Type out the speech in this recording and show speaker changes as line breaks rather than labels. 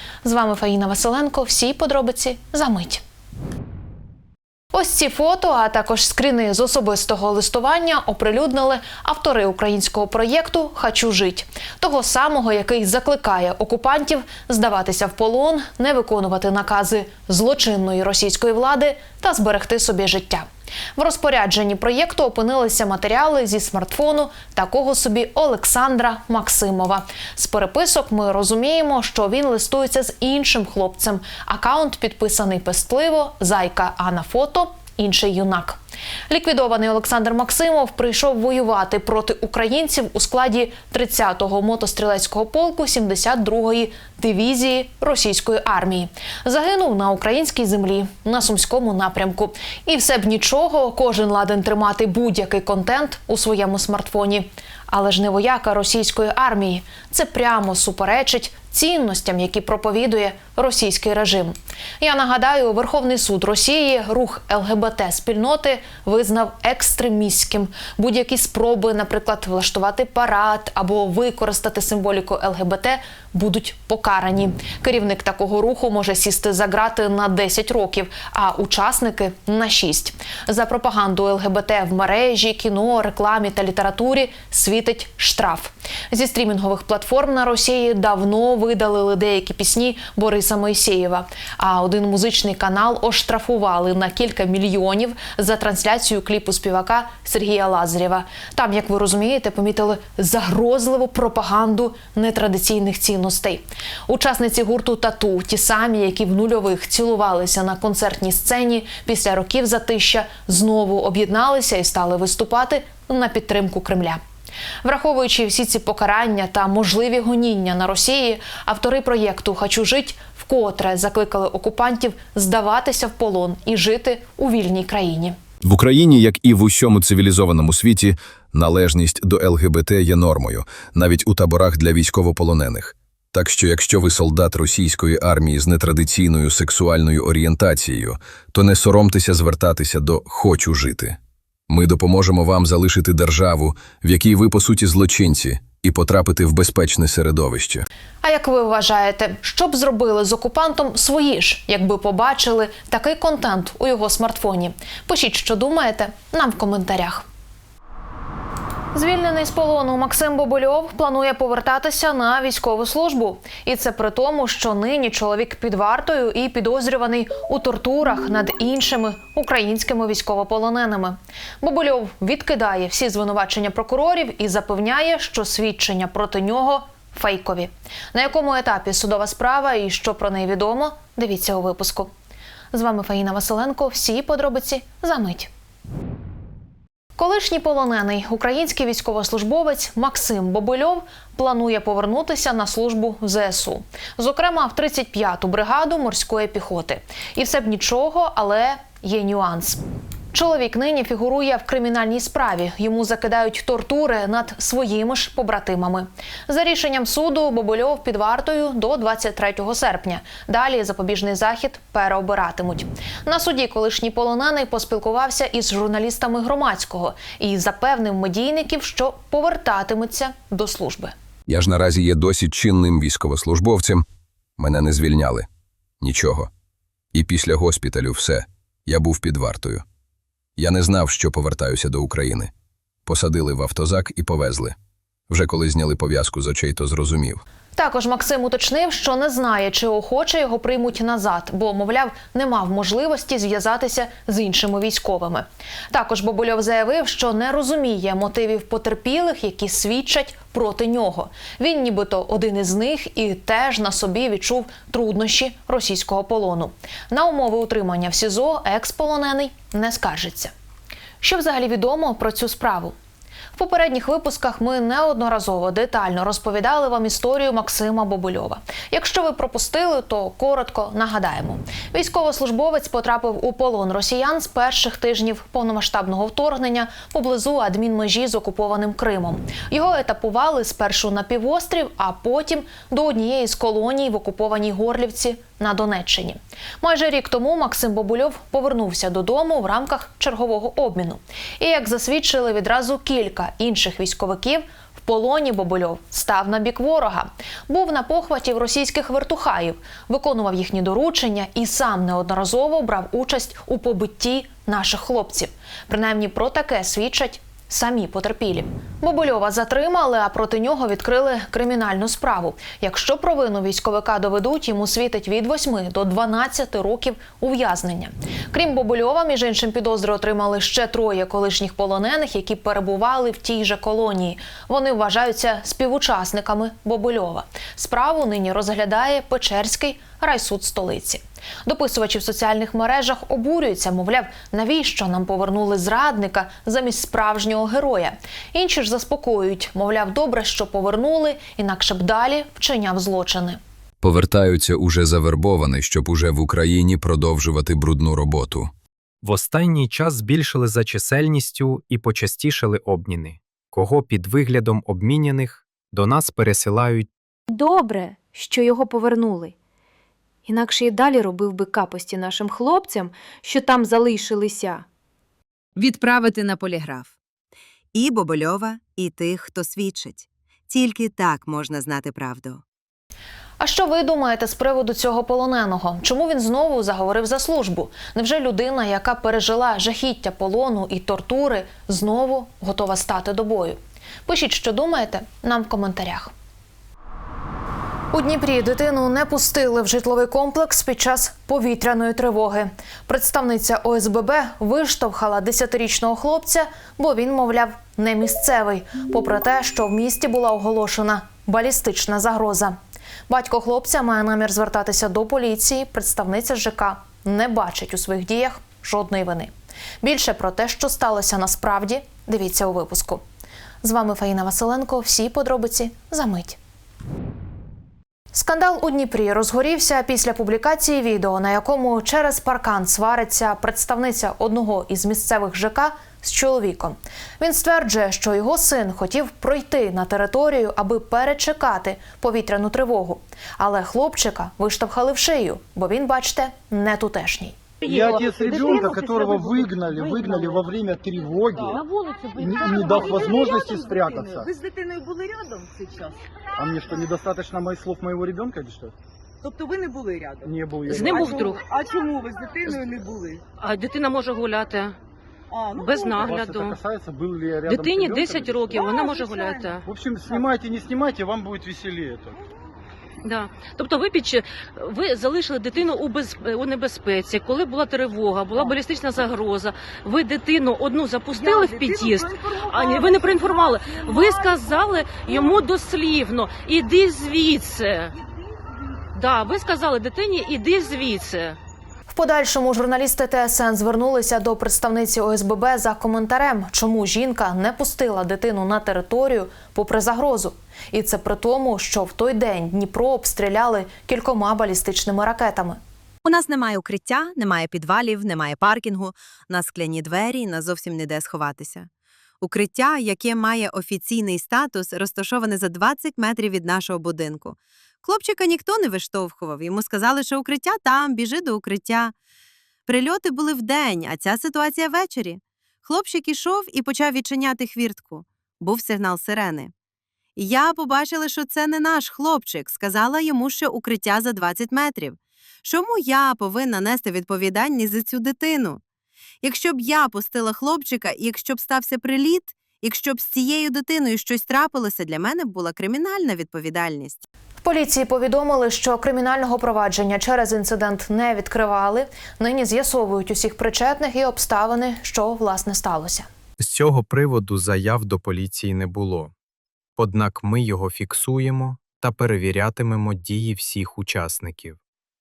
З вами Фаїна Василенко. Всі подробиці за мить. Ось ці фото, а також скріни з особистого листування оприлюднили автори українського проєкту Хачу жить того самого, який закликає окупантів здаватися в полон, не виконувати накази злочинної російської влади та зберегти собі життя. В розпорядженні проєкту опинилися матеріали зі смартфону такого собі Олександра Максимова. З переписок ми розуміємо, що він листується з іншим хлопцем. Акаунт підписаний пестливо, зайка, а на фото інший юнак. Ліквідований Олександр Максимов прийшов воювати проти українців у складі 30-го мотострілецького полку 72-ї дивізії російської армії. Загинув на українській землі на сумському напрямку. І все б нічого, кожен ладен тримати будь-який контент у своєму смартфоні. Але ж не вояка російської армії. Це прямо суперечить цінностям, які проповідує російський режим. Я нагадаю, Верховний суд Росії рух ЛГБТ спільноти визнав екстремістським. Будь-які спроби, наприклад, влаштувати парад або використати символіку ЛГБТ будуть покарані. Керівник такого руху може сісти за грати на 10 років, а учасники на 6. За пропаганду ЛГБТ в мережі, кіно, рекламі та літературі світить штраф. Зі стрімінгових платформ на Росії давно видалили деякі пісні Бориса Мойсеєва. А один музичний канал оштрафували на кілька мільйонів за трансляцію кліпу співака Сергія Лазарєва. Там, як ви розумієте, помітили загрозливу пропаганду нетрадиційних цінностей. Учасниці гурту Тату, ті самі, які в нульових цілувалися на концертній сцені, після років затища знову об'єдналися і стали виступати на підтримку Кремля. Враховуючи всі ці покарання та можливі гоніння на Росії, автори проєкту Хачу жить вкотре закликали окупантів здаватися в полон і жити у вільній країні.
В Україні, як і в усьому цивілізованому світі, належність до ЛГБТ є нормою, навіть у таборах для військовополонених. Так що, якщо ви солдат російської армії з нетрадиційною сексуальною орієнтацією, то не соромтеся звертатися до «хочу жити». Ми допоможемо вам залишити державу, в якій ви, по суті, злочинці, і потрапити в безпечне середовище.
А як ви вважаєте, що б зробили з окупантом свої ж, якби побачили такий контент у його смартфоні? Пишіть, що думаєте, нам в коментарях. Звільнений з полону Максим Бобольов планує повертатися на військову службу, і це при тому, що нині чоловік під вартою і підозрюваний у тортурах над іншими українськими військовополоненими. Бобольов відкидає всі звинувачення прокурорів і запевняє, що свідчення проти нього фейкові. На якому етапі судова справа і що про неї відомо? Дивіться у випуску. З вами Фаїна Василенко. Всі подробиці за мить. Колишній полонений український військовослужбовець Максим Бобильов планує повернутися на службу в ЗСУ, зокрема в 35-ту бригаду морської піхоти. І все б нічого, але є нюанс. Чоловік нині фігурує в кримінальній справі. Йому закидають тортури над своїми ж побратимами. За рішенням суду Бобольов під вартою до 23 серпня. Далі запобіжний захід переобиратимуть. На суді колишній полонений поспілкувався із журналістами громадського і запевнив медійників, що повертатиметься до служби.
Я ж наразі є досі чинним військовослужбовцем. Мене не звільняли. Нічого. І після госпіталю все. Я був під вартою. Я не знав, що повертаюся до України. Посадили в автозак і повезли. Вже коли зняли пов'язку з очей, то зрозумів.
Також Максим уточнив, що не знає, чи охоче його приймуть назад, бо, мовляв, не мав можливості зв'язатися з іншими військовими. Також Бобольов заявив, що не розуміє мотивів потерпілих, які свідчать проти нього. Він, нібито, один із них і теж на собі відчув труднощі російського полону. На умови утримання в СІЗО експолонений не скаржиться. Що взагалі відомо про цю справу? В попередніх випусках ми неодноразово детально розповідали вам історію Максима Бобульова. Якщо ви пропустили, то коротко нагадаємо. Військовослужбовець потрапив у полон росіян з перших тижнів повномасштабного вторгнення поблизу адмінмежі з окупованим Кримом. Його етапували спершу на півострів, а потім до однієї з колоній в окупованій Горлівці на Донеччині. Майже рік тому Максим Бобульов повернувся додому в рамках чергового обміну. І як засвідчили відразу кілька інших військовиків, полоні Бобульов став на бік ворога, був на похваті в російських вертухаїв, виконував їхні доручення і сам неодноразово брав участь у побитті наших хлопців. Принаймні про таке свідчать самі потерпілі. Бобульова затримали, а проти нього відкрили кримінальну справу. Якщо провину військовика доведуть, йому світить від 8 до 12 років ув'язнення. Крім Бобульова, між іншим підозри отримали ще троє колишніх полонених, які перебували в тій же колонії. Вони вважаються співучасниками Бобульова. Справу нині розглядає Печерський райсуд столиці. Дописувачі в соціальних мережах обурюються, мовляв, навіщо нам повернули зрадника замість справжнього героя. Інші ж заспокоюють, мовляв, добре, що повернули, інакше б далі вчиняв злочини.
Повертаються уже завербовані, щоб уже в Україні продовжувати брудну роботу.
В останній час збільшили за чисельністю і почастішали обміни. Кого під виглядом обміняних до нас пересилають
Добре, що його повернули. Інакше і далі робив би капості нашим хлопцям, що там залишилися.
відправити на поліграф. І Бобольова, і тих, хто свідчить. Тільки так можна знати правду.
А що ви думаєте з приводу цього полоненого? Чому він знову заговорив за службу? Невже людина, яка пережила жахіття полону і тортури, знову готова стати до бою? Пишіть, що думаєте, нам в коментарях. У Дніпрі дитину не пустили в житловий комплекс під час повітряної тривоги. Представниця ОСББ виштовхала 10-річного хлопця, бо він, мовляв, не місцевий, попри те, що в місті була оголошена балістична загроза. Батько хлопця має намір звертатися до поліції. Представниця ЖК не бачить у своїх діях жодної вини. Більше про те, що сталося насправді, дивіться у випуску. З вами Фаїна Василенко. Всі подробиці за мить. Скандал у Дніпрі розгорівся після публікації відео, на якому через паркан свариться представниця одного із місцевих ЖК з чоловіком. Він стверджує, що його син хотів пройти на територію, аби перечекати повітряну тривогу. Але хлопчика виштовхали в шию, бо він, бачите, не тутешній
отпустите его. Отец ребенка, которого выгнали, выгнали во время тревоги,
на вулицю
и не, не дав возможности спрятаться.
Вы с дитиною были рядом сейчас.
А мне что, недостаточно моих слов моего ребенка или что?
Тобто ви не були рядом?
Не был я.
З ним
А
був
чому-
друг.
А чому ви з дитиною не були?
А дитина може гуляти
А, ну,
без
добре.
Это
нагляду.
касается, был ли я рядом с
Дитині 10 років, вона може гуляти.
В общем, снимайте, не снимайте, вам будет веселее.
Да. Тобто ви під ви залишили дитину у без у небезпеці, коли була тривога, була балістична загроза. Ви дитину одну запустили
Я
в під'їзд. А ні, ви не проінформували. Ви сказали йому дослівно: іди звідси. Да, ви сказали дитині, іди звідси.
Подальшому журналісти ТСН звернулися до представниці ОСББ за коментарем, чому жінка не пустила дитину на територію попри загрозу. І це при тому, що в той день Дніпро обстріляли кількома балістичними ракетами.
У нас немає укриття, немає підвалів, немає паркінгу, на скляні двері, на зовсім не де сховатися. Укриття, яке має офіційний статус, розташоване за 20 метрів від нашого будинку. Хлопчика ніхто не виштовхував, йому сказали, що укриття там, біжи до укриття. Прильоти були вдень, а ця ситуація ввечері. Хлопчик ішов і почав відчиняти хвіртку. Був сигнал сирени. Я побачила, що це не наш хлопчик, сказала йому, що укриття за 20 метрів. Чому я повинна нести відповідальність за цю дитину? Якщо б я пустила хлопчика, і якщо б стався приліт, якщо б з цією дитиною щось трапилося, для мене б була кримінальна відповідальність.
Поліції повідомили, що кримінального провадження через інцидент не відкривали. Нині з'ясовують усіх причетних і обставини, що власне сталося.
З цього приводу заяв до поліції не було. Однак ми його фіксуємо та перевірятимемо дії всіх учасників.